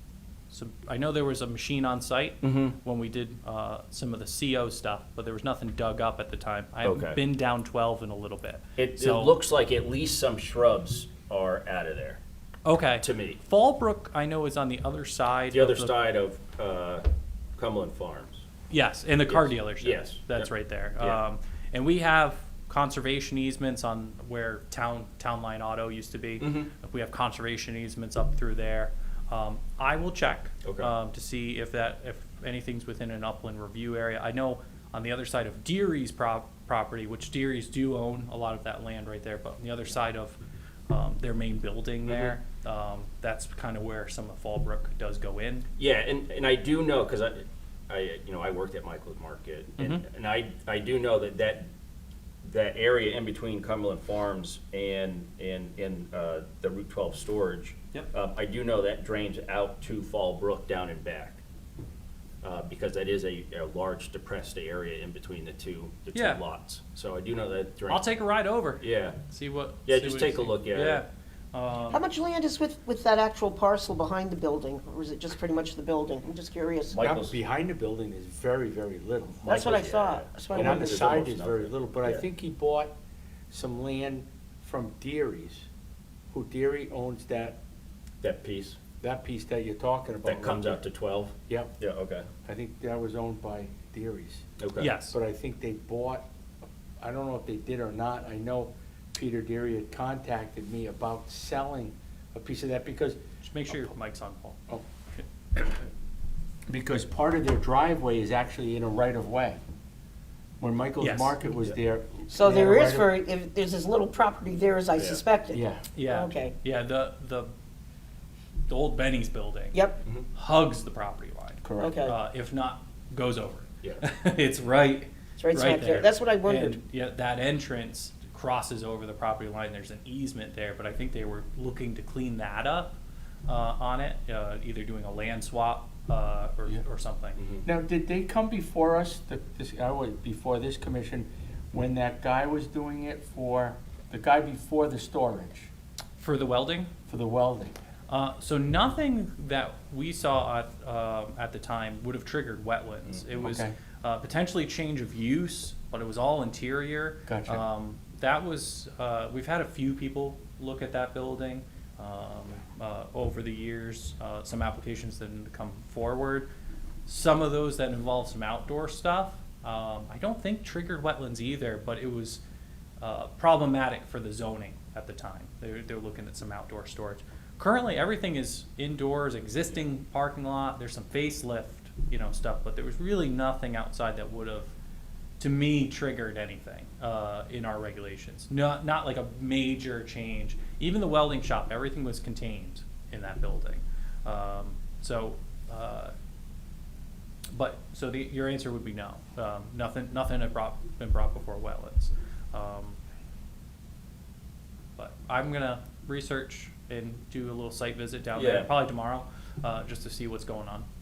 some, I know there was a machine on site Mm-hmm. Mhm. when we did uh, some of the CO stuff, but there was nothing dug up at the time. I Okay. haven't been down 12 in a little bit. It, it So- looks like at least some shrubs are out of there, Okay. to me. Fallbrook, I know, is on the other side. The other of side of uh, Cumberland Farms. Yes, and the car Yes. dealership. Yes. That's Yep. right there. Yeah. Um, and we have conservation easements on where town, town line auto used to be. Mm-hmm. We have conservation easements up through there. Um, I will check. Okay. Um, to see if that, if anything's within an upland review area. I know on the other side of Deary's prop, property, which Deary's do own a lot of that land right there, but on the other side of, um, their main building Mm-hmm. there, um, that's kind of where some of Fallbrook does go in. Yeah, and, and I do know, because I, I, you know, I worked at Michael's Market, and, Mm-hmm. and I, I do know that that, that area in between Cumberland Farms and, and, and uh, the Route 12 storage. Yep. um, I do know that drains out to Fall Brook down and back, uh, because that is a, a large depressed area in between the two, the two Yeah. lots. So I do know that drains. I'll take a ride over. Yeah, See what? Yeah, see just what you take a see. look at Yeah. it. How much land is with, with that actual parcel behind the building, or is it just pretty much the building? I'm just curious. Like- Now, Michael's- behind the building is very, very little. That's what I Michael's, thought. yeah. That's what I And on the wondered. There's side almost is very nothing. little, but I Yeah. think he bought some land from Deary's, who Deary owns that, that piece that piece that you're talking about. that comes right out to 12. there. Yeah, okay, Yep, I think that was owned by Deary's. okay. Yes. But I think they bought, I don't know if they did or not, I know Peter Deary had contacted me about selling a piece of that because, Just make sure your mic's on, Paul. oh. Because part of their driveway is actually in a right-of-way. When Michael's Yes. Market was there. So they had a there is right of- very, if, there's as little property there as I Yeah. suspected. Yeah, Yeah. Okay. Yeah, the the the old Benny's building. Yep, Hugs the property line. correct. Okay. Uh, if not, goes over. Yeah. it's right. it's right smack there. That's what I wondered. And, yeah, that entrance crosses over the property line. There's an easement there, but I think they were looking to clean that up uh, on it, uh, either doing a land swap uh, or, Yeah. or something. Mm-hmm. Now, did they come before us, the- this, I was, before this commission, when that guy was doing it for, the guy before the storage, For the welding, for the welding? Uh, so nothing that we saw at, um at the time would have triggered wetlands. It was Okay. uh, potentially change of use, but it was all interior. Gotcha. Um, that was uh, we've had a few people look at that building um, uh, over the years. Uh, some applications that have come forward. Some of those that involve some outdoor stuff. Um, I don't think triggered wetlands either, but it was uh, problematic for the zoning at the time. They're, they're looking at some outdoor storage. Currently, everything is indoors, existing parking lot, there's some facelift, you know, stuff, but there was really nothing outside that would have, to me, triggered anything, uh, in our regulations. Not, not like a major change. Even the welding shop, everything was contained in that building. Um, so, uh, but, so the, your answer would be no. Um, nothing, nothing had brought, been brought before wetlands. Um, But I'm gonna research and do a little site visit down there, Yeah. probably tomorrow, uh, just to see what's going on.